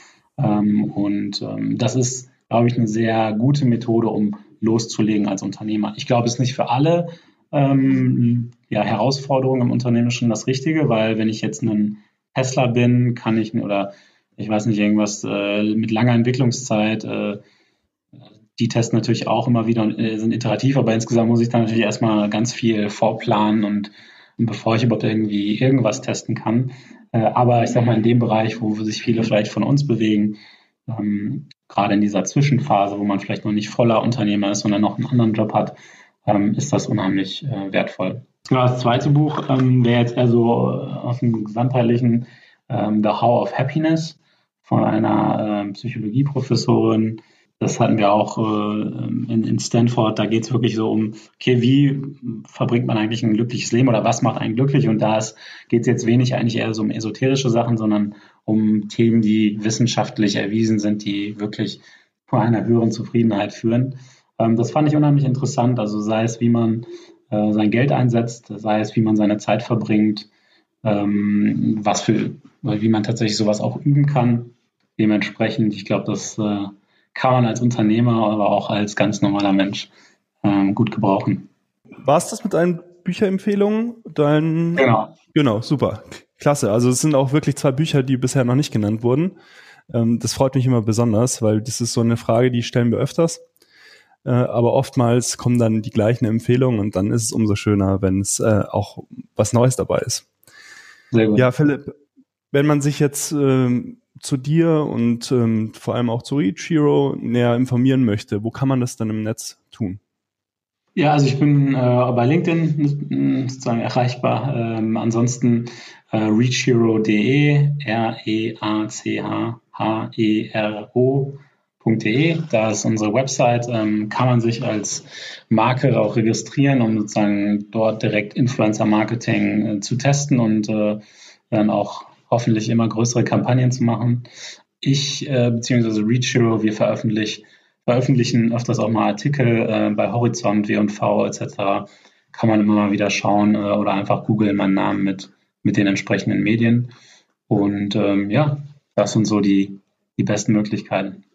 Ähm, und ähm, das ist, glaube ich, eine sehr gute Methode, um loszulegen als Unternehmer. Ich glaube, es ist nicht für alle ähm, ja, Herausforderungen im Unternehmen schon das Richtige, weil wenn ich jetzt ein Tesla bin, kann ich oder ich weiß nicht, irgendwas äh, mit langer Entwicklungszeit, äh, die testen natürlich auch immer wieder und äh, sind iterativ, aber insgesamt muss ich dann natürlich erstmal ganz viel vorplanen und, und bevor ich überhaupt irgendwie irgendwas testen kann, äh, aber ich sag mal, in dem Bereich, wo sich viele vielleicht von uns bewegen, ähm, gerade in dieser Zwischenphase, wo man vielleicht noch nicht voller Unternehmer ist, sondern noch einen anderen Job hat, ähm, ist das unheimlich äh, wertvoll. Genau, das zweite Buch ähm, wäre jetzt eher so äh, aus dem gesamtheitlichen ähm, The How of Happiness von einer äh, Psychologieprofessorin das hatten wir auch äh, in, in Stanford. Da geht es wirklich so um, okay, wie verbringt man eigentlich ein glückliches Leben oder was macht einen glücklich? Und da geht es jetzt wenig eigentlich eher so um esoterische Sachen, sondern um Themen, die wissenschaftlich erwiesen sind, die wirklich vor einer höheren Zufriedenheit führen. Ähm, das fand ich unheimlich interessant. Also sei es, wie man äh, sein Geld einsetzt, sei es, wie man seine Zeit verbringt, ähm, was für, wie man tatsächlich sowas auch üben kann. Dementsprechend, ich glaube, das äh, kann man als Unternehmer, aber auch als ganz normaler Mensch ähm, gut gebrauchen. War es das mit deinen Bücherempfehlungen? Dein genau. Genau, super. Klasse. Also es sind auch wirklich zwei Bücher, die bisher noch nicht genannt wurden. Ähm, das freut mich immer besonders, weil das ist so eine Frage, die stellen wir öfters. Äh, aber oftmals kommen dann die gleichen Empfehlungen und dann ist es umso schöner, wenn es äh, auch was Neues dabei ist. Sehr gut. Ja, Philipp, wenn man sich jetzt ähm, zu dir und ähm, vor allem auch zu Hero näher informieren möchte, wo kann man das dann im Netz tun? Ja, also ich bin äh, bei LinkedIn sozusagen erreichbar. Ähm, ansonsten äh, reachhero.de, R-E-A-C-H-H-E-R-O.de. Da ist unsere Website. Ähm, kann man sich als Marke auch registrieren, um sozusagen dort direkt Influencer Marketing äh, zu testen und äh, dann auch hoffentlich immer größere Kampagnen zu machen. Ich äh, bzw. Reach Hero, wir veröffentlichen, veröffentlichen öfters auch mal Artikel äh, bei Horizont, W&V etc. Kann man immer mal wieder schauen äh, oder einfach googeln meinen Namen mit, mit den entsprechenden Medien. Und ähm, ja, das sind so die, die besten Möglichkeiten.